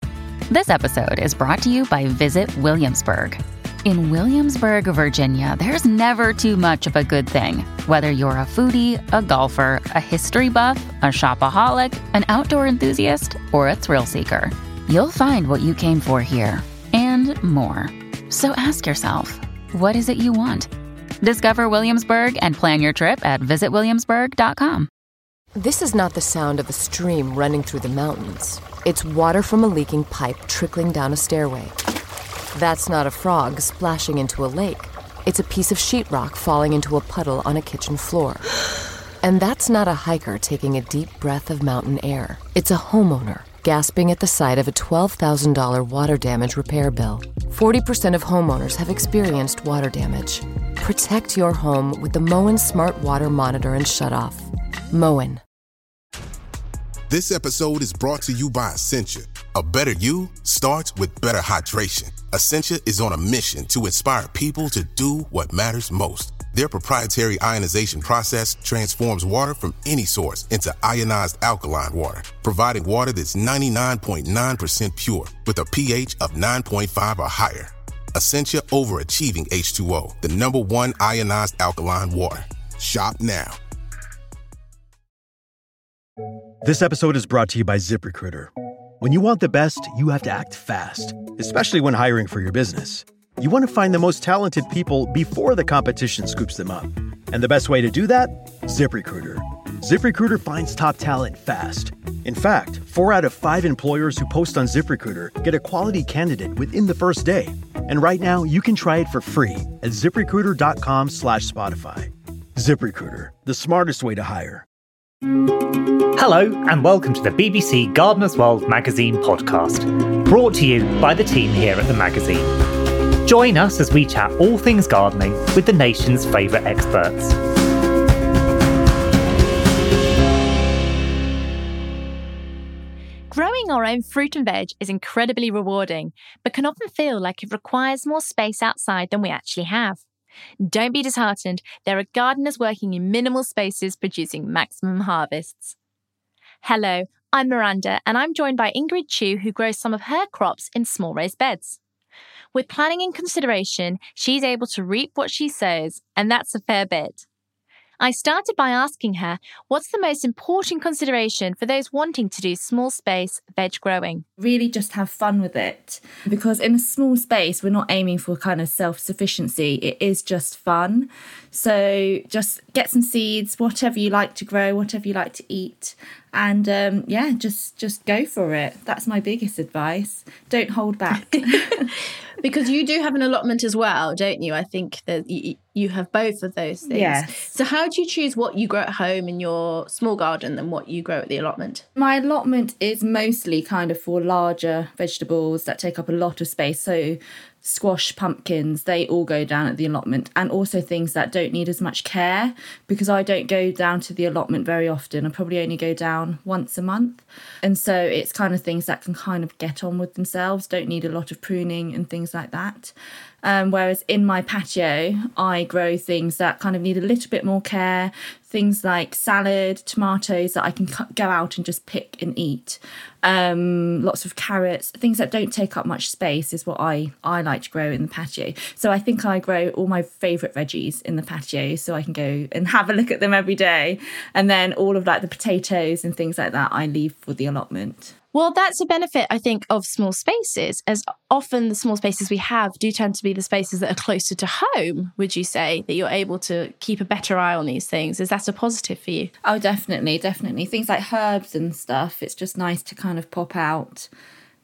This episode is brought to you by Visit Williamsburg. In Williamsburg, Virginia, there's never too much of a good thing. Whether you're a foodie, a golfer, a history buff, a shopaholic, an outdoor enthusiast, or a thrill seeker, you'll find what you came for here and more. So ask yourself, what is it you want? Discover Williamsburg and plan your trip at visitwilliamsburg.com. This is not the sound of a stream running through the mountains. It's water from a leaking pipe trickling down a stairway. That's not a frog splashing into a lake. It's a piece of sheetrock falling into a puddle on a kitchen floor. And that's not a hiker taking a deep breath of mountain air. It's a homeowner gasping at the sight of a $12,000 water damage repair bill. 40% of homeowners have experienced water damage. Protect your home with the Moen Smart Water Monitor and Shutoff. Moen. This episode is brought to you by Essentia. A better you starts with better hydration. Essentia is on a mission to inspire people to do what matters most. Their proprietary ionization process transforms water from any source into ionized alkaline water, providing water that's 99.9% pure with a pH of 9.5 or higher. Essentia overachieving H2O, the number one ionized alkaline water. Shop now. This episode is brought to you by ZipRecruiter. When you want the best, you have to act fast, especially when hiring for your business. You want to find the most talented people before the competition scoops them up. And the best way to do that? ZipRecruiter. ZipRecruiter finds top talent fast. In fact, four out of five employers who post on ZipRecruiter get a quality candidate within the first day. And right now, you can try it for free at ziprecruiter.com slash Spotify. ZipRecruiter, the smartest way to hire. Hello, and welcome to the BBC Gardener's World magazine podcast, brought to you by the team here at the magazine. Join us as we chat all things gardening with the nation's favourite experts. Growing our own fruit and veg is incredibly rewarding, but can often feel like it requires more space outside than we actually have. Don't be disheartened, there are gardeners working in minimal spaces producing maximum harvests. Hello, I'm Miranda, and I'm joined by Ingrid Chiu, who grows some of her crops in small raised beds. With planning in consideration, she's able to reap what she sows, and that's a fair bit. I started by asking her what's the most important consideration for those wanting to do small space veg growing? Really just have fun with it because in a small space, we're not aiming for kind of self sufficiency, it is just fun. So just get some seeds, whatever you like to grow, whatever you like to eat. And um, yeah, just just go for it. That's my biggest advice. Don't hold back. because you do have an allotment as well, don't you? I think that you have both of those things. Yes. So how do you choose what you grow at home in your small garden than what you grow at the allotment? My allotment is mostly kind of for larger vegetables that take up a lot of space. So squash, pumpkins, they all go down at the allotment, and also things that don't need as much care because I don't go down to the allotment very often. I probably only go down once a month. And so it's kind of things that can kind of get on with themselves, don't need a lot of pruning and things like that. Um, whereas in my patio, I grow things that kind of need a little bit more care, things like salad, tomatoes that I can go out and just pick and eat. Um, lots of carrots, things that don't take up much space is what I, I like to grow in the patio. So I think I grow all my favourite veggies in the patio so I can go and have a look at them every day. And then all of like the potatoes and things like that I leave for the allotment. Well, that's a benefit, I think, of small spaces, as often the small spaces we have do tend to be the spaces that are closer to home. Would you say that you're able to keep a better eye on these things? Is that a positive for you? Oh, definitely, definitely. Things like herbs and stuff, it's just nice to kind of pop out,